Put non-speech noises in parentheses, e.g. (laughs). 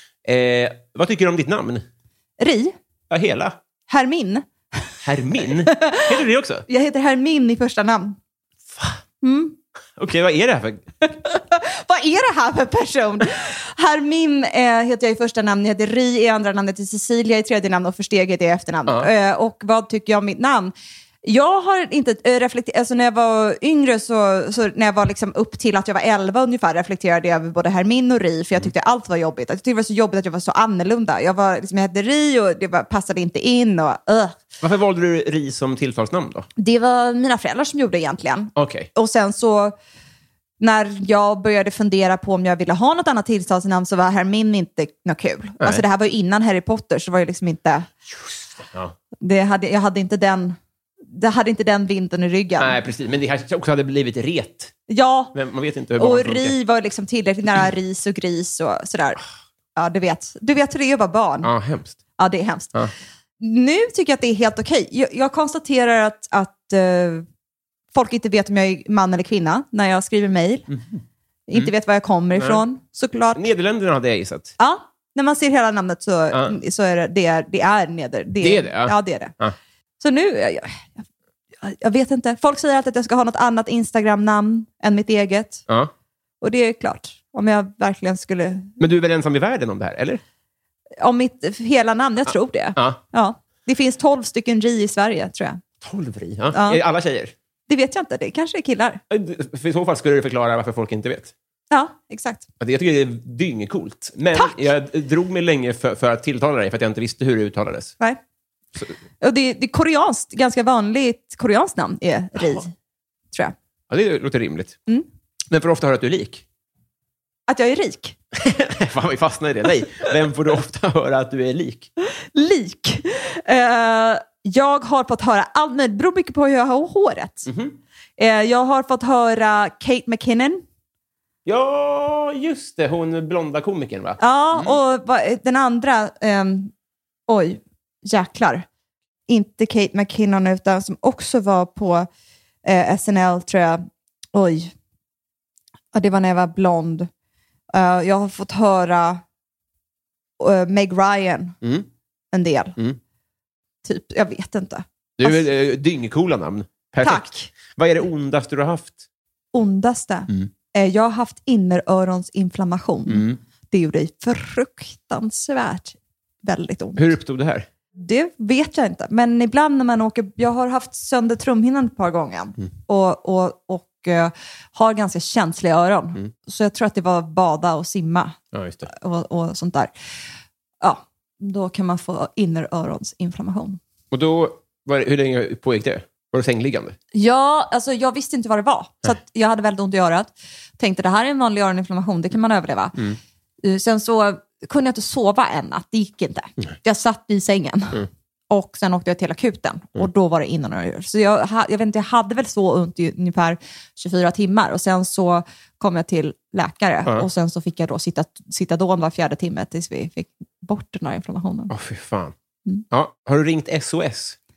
Eh, vad tycker du om ditt namn? Ri, Ja, hela. Hermin. Hermin? Heter du det också? Jag heter Hermin i första namn. Okej, vad är det här för... Vad är det här för person? Hermin eh, heter jag i första namn, jag heter Ri i andra namn, jag heter Cecilia i tredje namn och Försteget i efternamn. Eh, och vad tycker jag om mitt namn? Jag har inte eh, reflekterat, alltså när jag var yngre, så, så när jag var liksom upp till att jag var 11 ungefär, reflekterade jag över både Hermin och Ri, för jag tyckte allt var jobbigt. Jag tyckte det var så jobbigt att jag var så annorlunda. Jag, var, liksom, jag hette Ri och det var, passade inte in. Och, ugh. Varför valde du Ri som tilltalsnamn då? Det var mina föräldrar som gjorde egentligen. Okej. Och sen så när jag började fundera på om jag ville ha något annat tillståndsnamn så var Hermin inte något kul. Alltså det här var ju innan Harry Potter, så var jag liksom inte... Ja. Det hade, jag hade inte den... Det hade inte den vinden i ryggen. Nej, precis. Men det kanske också hade blivit ret. Ja, Men man vet inte hur barn och funkar. Ri var liksom tillräckligt nära ris och gris och sådär. Ah. Ja, du vet. Du vet hur det är att vara barn. Ja, hemskt. Ja, det är hemskt. Ja. Nu tycker jag att det är helt okej. Jag, jag konstaterar att, att eh, folk inte vet om jag är man eller kvinna när jag skriver mejl. Mhm. Inte Mm. vet var jag kommer ifrån, såklart. Nederländerna hade jag gissat. Ja, när man ser hela namnet så, så är det, det, är, det är neder. Det är det, ja. Ja, det är det. Ja. Så nu, jag, jag, jag- jag vet inte. Folk säger alltid att jag ska ha något annat Instagram-namn än mitt eget. Ja. Och det är klart, om jag verkligen skulle... Men du är väl ensam i världen om det här, eller? Om mitt hela namn, jag tror det. Ja. Ja. Det finns tolv stycken Ri i Sverige, tror jag. Tolv ri? Ja. Ja. Är det alla tjejer? Eh, Det vet jag inte, det kanske är killar. För I så fall skulle det förklara varför folk inte vet. Ja, exakt. Att Jag tycker det är dyngcoolt. Men jag drog mig länge för, för att tilltala dig, för att jag inte visste hur det uttalades. Nej. Och det, det är koreanskt, ganska vanligt koreanskt namn är Ri, tror jag. Ja, det låter rimligt. Men för ofta hör jag att du är lik. Att jag är rik. (laughs) Fan, vi fastnar i det. Nej, vem får du ofta (laughs) höra att du är lik? Lik. Eh, jag har fått höra allt möjligt. Det beror mycket på hur jag har håret. Eh, jag har fått höra Kate McKinnon. Ja, just det. Hon blonda komikern, va? Ja, och va, den andra, ehm, oj, jäklar. Inte Kate McKinnon, utan som också var på eh, SNL, tror jag. Oj. Ja, det var när jag var blond. Eh, jag har fått höra eh, Meg Ryan Mm. en del. Mm. Typ, jag vet inte. Du är eh, dyngcoola namn. Perfekt. Tack. Vad är det ondaste du har haft? Ondaste. Mm. Eh, jag har haft inneröronsinflammation. Mm. Det gjorde fruktansvärt väldigt ont. Hur uppstod det här? Det vet jag inte, men ibland när man åker... Jag har haft sönder trumhinnan ett par gånger och, och, och eh, har ganska känsliga öron. Så jag tror att det var bada och simma Ja, just det. och, och sånt där. Ja, då kan man få inneröronsinflammation. Och då, var det, hur länge pågick det? Var du sängliggande? Ja, alltså jag visste inte vad det var, så att jag hade väldigt ont i örat. Tänkte det här är en vanlig öroninflammation, det kan man överleva. Mm. Eh, Sen så kunde jag inte sova en natt, det gick inte. Jag satt i sängen Mm. och sen åkte jag till akuten och då var det innan jag Så jag, ha- jag vet inte, jag hade väl så ont i ungefär 24 timmar och sen så kom jag till läkare och sen så fick jag då sitta, sitta då var fjärde timme tills vi fick bort den här inflammationen. Ja, fy fan. Ja, har du ringt SOS?